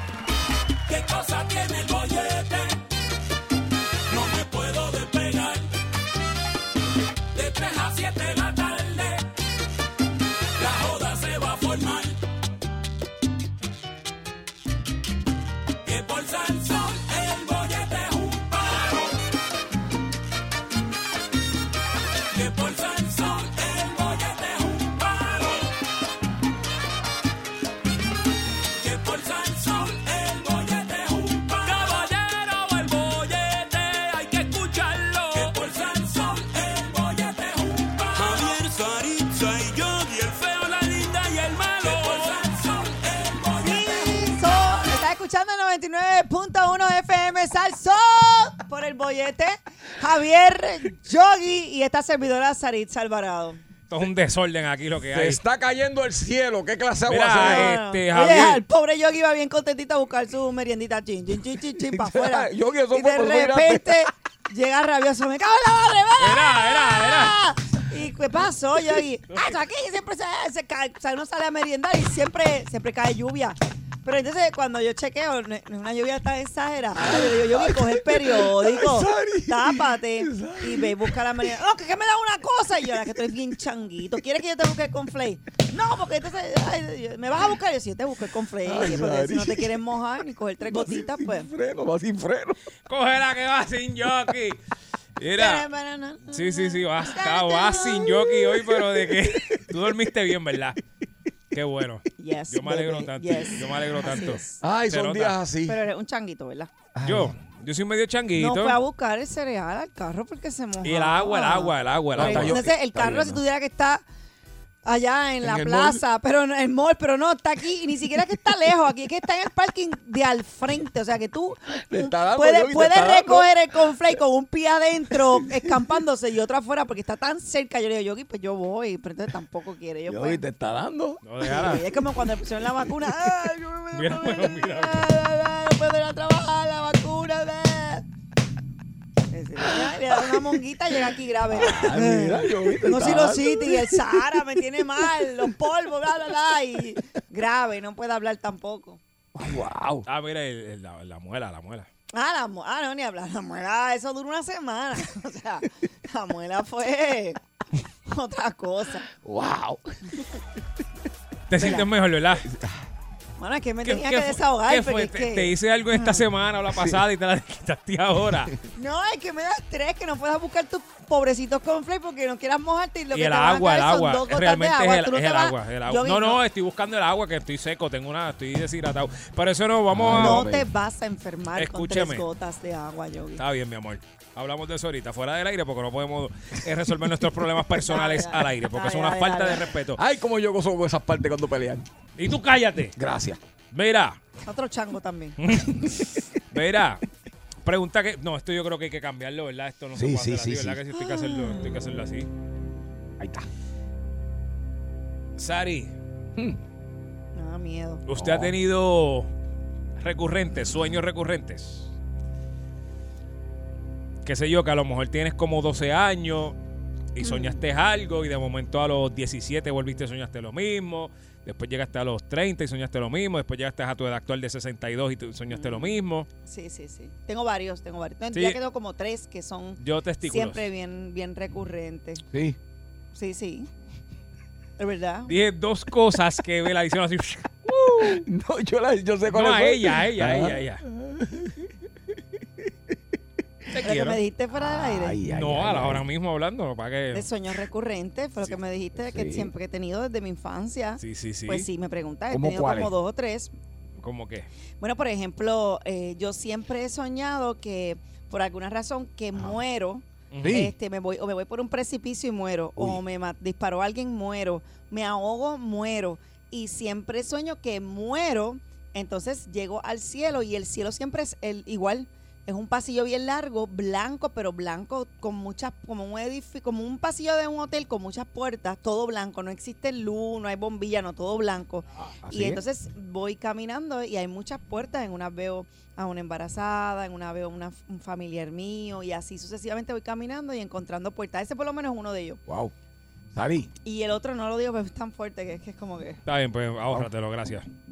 ¿Qué cosa tiene el bollete? No me puedo despegar. De 3 a 7 de la tarde, la joda se va a formar. Que por San Sol el bollete es un paro. Que por San Sol el bollete es un paro. Que por San Sol el bollete es un palo. Caballero, el bollete hay que escucharlo. Que por San Sol el bollete es un palo. Javier, Saritza y yo. Y el feo, la linda y el malo. Que por San Sol el bollete es un So, está escuchando el 99.1 FM Salso por el bollete. Javier Yogi y esta servidora Sarit Alvarado. Esto es un desorden aquí lo que Se hay. está cayendo el cielo. ¿Qué clase de Mira, aguacero? eh, Este, Oye, Javier. el pobre Yogi va bien contentito a buscar su meriendita chin, chin, chin, chin, chin, para afuera. Yogi, eso y fue de por subir repente llega rabioso, me cago en la madre, Era, era, ¡Ah! ¿Y qué pasó, Yogi? Ah, aquí siempre se, se cae, o sea, uno sale a merendar y siempre, siempre cae lluvia. Pero entonces cuando yo chequeo, no es una lluvia tan exagerada. Yo digo, Yogi, coge el periódico, Sorry. tápate y ve, busca la merienda. No, que, que me da una cosa. Y yo, la que estoy bien changuito. ¿Quieres que yo te busque con flay? No, porque entonces ay, me vas a buscar. Yo sí, te busqué con flay. Ay, porque si no te Sari. quieres mojar ni coger tres gotitas, sin pues. freno, va sin freno. Coge la que va sin jockey. Mira. Sí, sí, sí, vas, ca- vas sin jockey hoy, pero de que tú dormiste bien, ¿verdad? Qué bueno. Yes, yo me alegro baby, tanto. yes. Yo me alegro Así tanto. es. Ay, Se son nota. días así. Pero eres un changuito, ¿verdad? Yo, yo soy medio changuito. No fue a buscar el cereal al carro porque se mojó. y el agua, el agua, el agua, el Pero agua. yo- Entonces, el está carro, bien, si ¿no? tuviera que estar allá en, la el plaza, pero en el mall, pero no, está aquí, y ni siquiera que está lejos, aquí es que está en el parking de al frente. O sea que tú Le está dando, puedes, Yogi, te puedes está dando. recoger el conflay con un pie adentro, escampándose y otro afuera, porque está tan cerca. Yo le digo, Yogi, pues yo voy, pero entonces tampoco quiere. Yo, Yogi, pues, te está dando. No, déjala. es como cuando le pusieron la vacuna. Ay, yo me- Ah. Mira, me- mira, mira. No puedo ir a trabajar la vacuna. bla. Ese, mira, Le da una monguita y llega aquí grave. Ah, Ay, mira, Yogi, te No está si lo dando. City, el Sahara me tiene mal, los polvos, bla, bla, bla. Y grave, no puede hablar tampoco. Wow. Ah, mira, el- el- la, la muela, la muela. Ah, la, mu- ah, no, ni hablar. La muela, eso duró una semana. O sea, la muela fue otra cosa. Wow. Te sientes mejor, ¿verdad? Bueno, es que me ¿Qué- tenía qué que fue- desahogar. qué fue? porque es Te, que- te hice algo esta semana o la pasada y te la quitaste ahora. No, es que me da estrés que no puedas buscar tus pobrecitos conflakes porque no quieras mojarte y lo y que el te van a agua, el caer son agua. dos gotas de Realmente agua. Tú es el, no es te el vas- agua. es el agua. Yogi, No, no, estoy buscando el agua, que estoy seco, tengo una, estoy deshidratado. Pero eso no, vamos a. Ah, No te vas a enfermar con Escúchame. tres gotas de agua, Yogi. Está bien, mi amor. Hablamos de eso ahorita, fuera del aire, porque no podemos eh, resolver nuestros problemas personales al aire, porque es Dale, una dale, falta dale. de respeto. Ay, como yo gozo con esas partes cuando pelean. Y tú cállate. Gracias. Mira, Otro chango también. mira. Pregunta que. No, esto yo creo que hay que cambiarlo, ¿verdad? Esto no se Sí, puede sí, hacer así, sí, ¿verdad? Que sí, hay que hacerlo, hay que hacerlo así. Ahí está. Sari, Me da miedo. ¿usted ha No. tenido recurrentes, sueños recurrentes? Qué sé yo, que a lo mejor tienes como 12 años y soñaste algo y de momento a los 17 volviste y soñaste lo mismo. Después llegaste a los 30 y soñaste lo mismo. Después llegaste a tu edad actual de 62 y tú soñaste lo mismo. Sí, sí, sí. Tengo varios, tengo varios. Sí. Ya quedo como tres que son Yo testículos. siempre bien, bien recurrentes. Sí. Sí, sí. ¿Es verdad? Dije dos cosas que ve la edición así. No, yo, la, yo sé cuál No, es. a ella, a ella, a Ah. ella, a ella. Te Lo que quiero. me dijiste fuera del aire. Ay, ay, No, ay, ay. ahora mismo hablando, para De que... sueños recurrentes, fue lo que me dijiste, que Sí. siempre que he tenido desde mi infancia. Sí, sí, sí. Pues sí, me preguntas, he ¿Cómo tenido cuáles? como dos o tres. ¿Cómo que? Bueno, por ejemplo, eh, yo siempre he soñado que por alguna razón que muero, Sí. este, me voy o me voy por un precipicio y muero, o Uy. me ma- disparó alguien muero, me ahogo muero y siempre sueño que muero, entonces llego al cielo y el cielo siempre es el igual. Es un pasillo bien largo, blanco, pero blanco con muchas, como un edificio, como un pasillo de un hotel con muchas puertas, todo blanco. No existe luz, no hay bombilla, no, todo blanco. así Y es. entonces voy caminando y hay muchas puertas. En una veo a una embarazada, en una veo una, un familiar mío y así sucesivamente voy caminando y encontrando puertas. Ese por lo menos es uno de ellos. Wow. Sari, Y el otro no lo digo, pero es tan fuerte que es, que es como que... Está bien, pues ahórratelo, gracias.